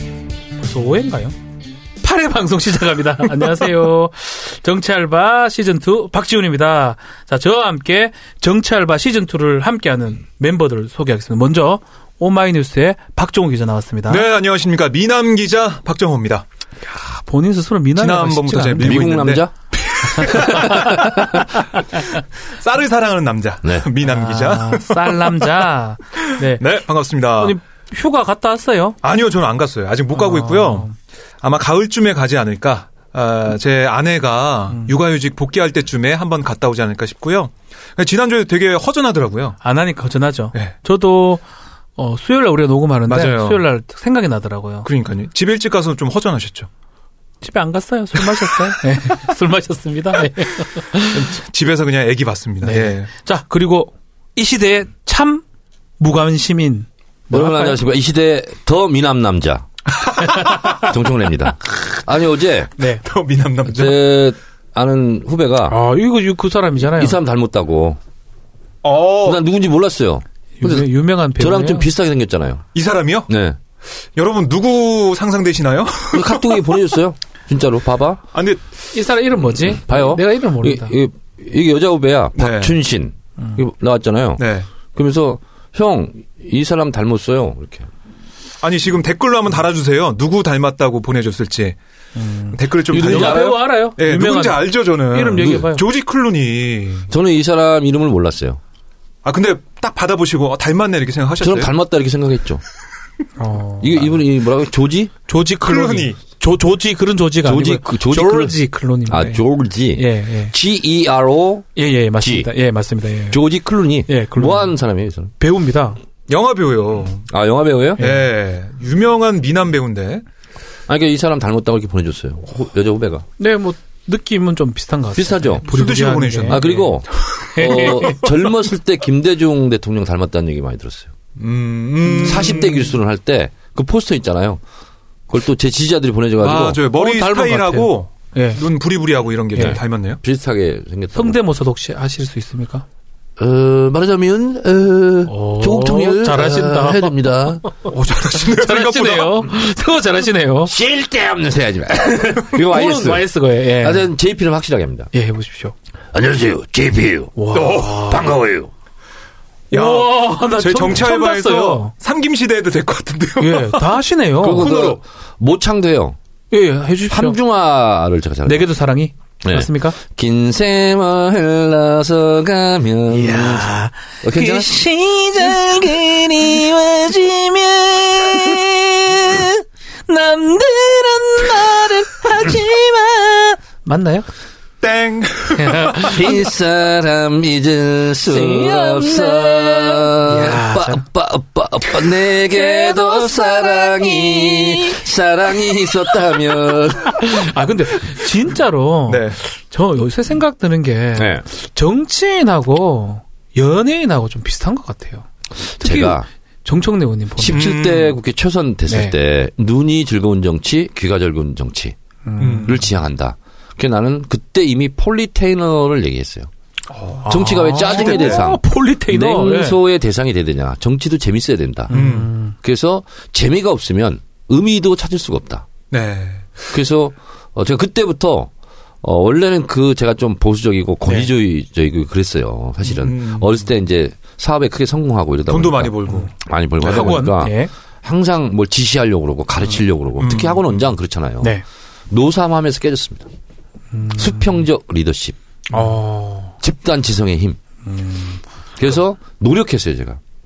벌써 5회인가요? 8회 방송 시작합니다. 안녕하세요. 정치알바 시즌2 박지훈입니다. 자, 저와 함께 정치알바 시즌2를 함께하는 멤버들을 소개하겠습니다. 먼저, 오마이뉴스의 박종호 기자 나왔습니다. 네, 안녕하십니까. 미남 기자 박정호입니다. 아, 본인 스스로 미남이라고 지난번부터 싶지가 제가 않네요. 밀고 미국 있는데. 남자? 쌀을 사랑하는 남자. 네. 미남 기자. 아, 쌀남자. 네. 네, 반갑습니다. 아니, 휴가 갔다 왔어요? 아니요, 저는 안 갔어요. 아직 못 가고 아. 있고요. 아마 가을쯤에 가지 않을까. 아, 제 아내가 육아휴직 복귀할 때쯤에 한번 갔다 오지 않을까 싶고요. 그러니까 지난주에 되게 허전하더라고요. 안 하니까 거전하죠. 네. 저도, 어, 수요일날 우리가 녹음하는데, 맞아요. 수요일날 생각이 나더라고요. 그러니까요. 집 일찍 가서 좀 허전하셨죠. 집에 안 갔어요. 술 마셨어요. 네. 술 마셨습니다. 네. 집에서 그냥 애기 봤습니다. 네. 예. 자, 그리고 이 시대의 참 무관 시민. 여러분 안녕하십니까. 이 시대 더 미남 남자. 정청래입니다. 아니, 어제 네. 더 미남 남자. 제 아는 후배가 아, 이거 유- 그 사람이잖아요. 이 사람 닮았다고. 어, 난 누군지 몰랐어요. 근데 유명, 한 배우. 저랑 좀 비슷하게 생겼잖아요. 이 사람이요? 네. 여러분 누구 상상되시나요? 그래서 카톡에 보내줬어요. 진짜로. 봐봐. 아, 근데 이 사람 이름 뭐지? 음, 봐요. 내가 이름 모른다. 음. 이- 이- 이게 여자 후배야. 네. 박춘신. 이거 나왔잖아요. 네. 그러면서 형, 이 사람 닮았어요. 이렇게. 아니 지금 댓글로 한번 달아주세요. 누구 닮았다고 보내줬을지 댓글을 좀 이거 달려. 누군지 영화 알아요? 배우 음. 알아요? 예, 누군지 한 알죠 저는. 이름 누- 얘기해봐요. 조지 클루니. 저는 이 사람 이름을 몰랐어요. 아 근데 딱 받아보시고 어, 닮았네 이렇게 생각하셨어요. 저랑 닮았다 이렇게 생각했죠. 어. 이게 이분이 뭐라고 조지? 조지 클로니. 클로니. 조, 조지 그런 조지가 조지 아니고 그- 조지 조지 클로니. 아, 조지. E 예, 예. G-E-R-O 예, 예, 맞습니다. 예, 맞습니다. 예. 조지 클루니. 예, 클루니. 뭐 하는 사람이에요, 이 사람? 배우입니다. 영화 배우요. 아, 영화 배우예요? 예. 유명한 미남 배우인데. 아니, 그러니까 이 사람 닮았다고 이렇게 보내줬어요. 호- 여자 후배가. 네, 뭐 느낌은 좀 비슷한 것 같아요. 예. 네. 비슷하죠? 술 드시고 부리부리한 보내주셨나? 게. 아, 그리고, 어, 젊었을 때 김대중 대통령 닮았다는 얘기 많이 들었어요. 음. 음. 40대 길수를 할 때, 그 포스터 있잖아요. 그걸 또 제 지지자들이 보내줘가지고. 아, 저 어, 머리 닮은 것 스타일하고 예. 눈 부리부리하고 이런 게 좀 예. 닮았네요. 비슷하게 생겼다. 성대모사도 혹시 아실 수 있습니까? 어, 말하자면, 오, 어, 조국 통일. 잘하신다. 어, 해야 됩니다. 오, 어, 잘하시네요. 생각보다. 잘하시네요. 생각 잘하시네요. 쓸데없는 소리 하지 마. 그거 YS. 와이스 거예요. 예. 하여튼 JP는 확실하게 합니다. 예, 해보십시오. 안녕하세요. JP예요. 반가워요. 야, 우와, 나 저희 처음- 처음 봤어요. 정찰바에서 삼김시대 해도 될 것 같은데요. 예, 다 하시네요. 그리고 그 모창도 해요. 예, 예, 해주십시오. 함중화를 제가 잘해요. 내게도 사랑이 네. 맞습니까? 긴 세월 흘러서 가면 어, 괜찮아? 그 시절 그리워지면 남들은 말을 하지만 맞나요? 땡. 이 사람 잊을 수 없어 네, 야, 참. 빠빠빠빠 내게도 사랑이 사랑이 있었다면 아 근데 진짜로 네. 저 요새 생각 드는 게 네. 정치인하고 연예인하고 좀 비슷한 것 같아요. 특히 제가 정청래 의원님 보면 음. 17대 국회 초선 됐을 네. 때 눈이 즐거운 정치 귀가 즐거운 정치를 음. 지향한다 그 나는 그때 이미 폴리테이너를 얘기했어요 정치가 왜 짜증의 대상 어, 폴리테이너 냉소의 대상이 돼야 되냐 정치도 재밌어야 된다 예. 음. 그래서 재미가 없으면 의미도 찾을 수가 없다. 네. 그래서 어, 제가 그때부터 어, 원래는 그 제가 좀 보수적이고 권위주의적이고 그랬어요. 사실은 네. 음. 어렸을 때 이제 사업에 크게 성공하고 이러다 돈도 보니까 많이 벌고. 네. 많이 벌고 하다 학원, 보니까 예. 항상 뭘 지시하려고 그러고 가르치려고 그러고 음. 특히 학원 원장 은 그렇잖아요. 네. 노사함하면서 깨졌습니다. 수평적 리더십, 어. 집단 지성의 힘. 그래서 노력했어요 제가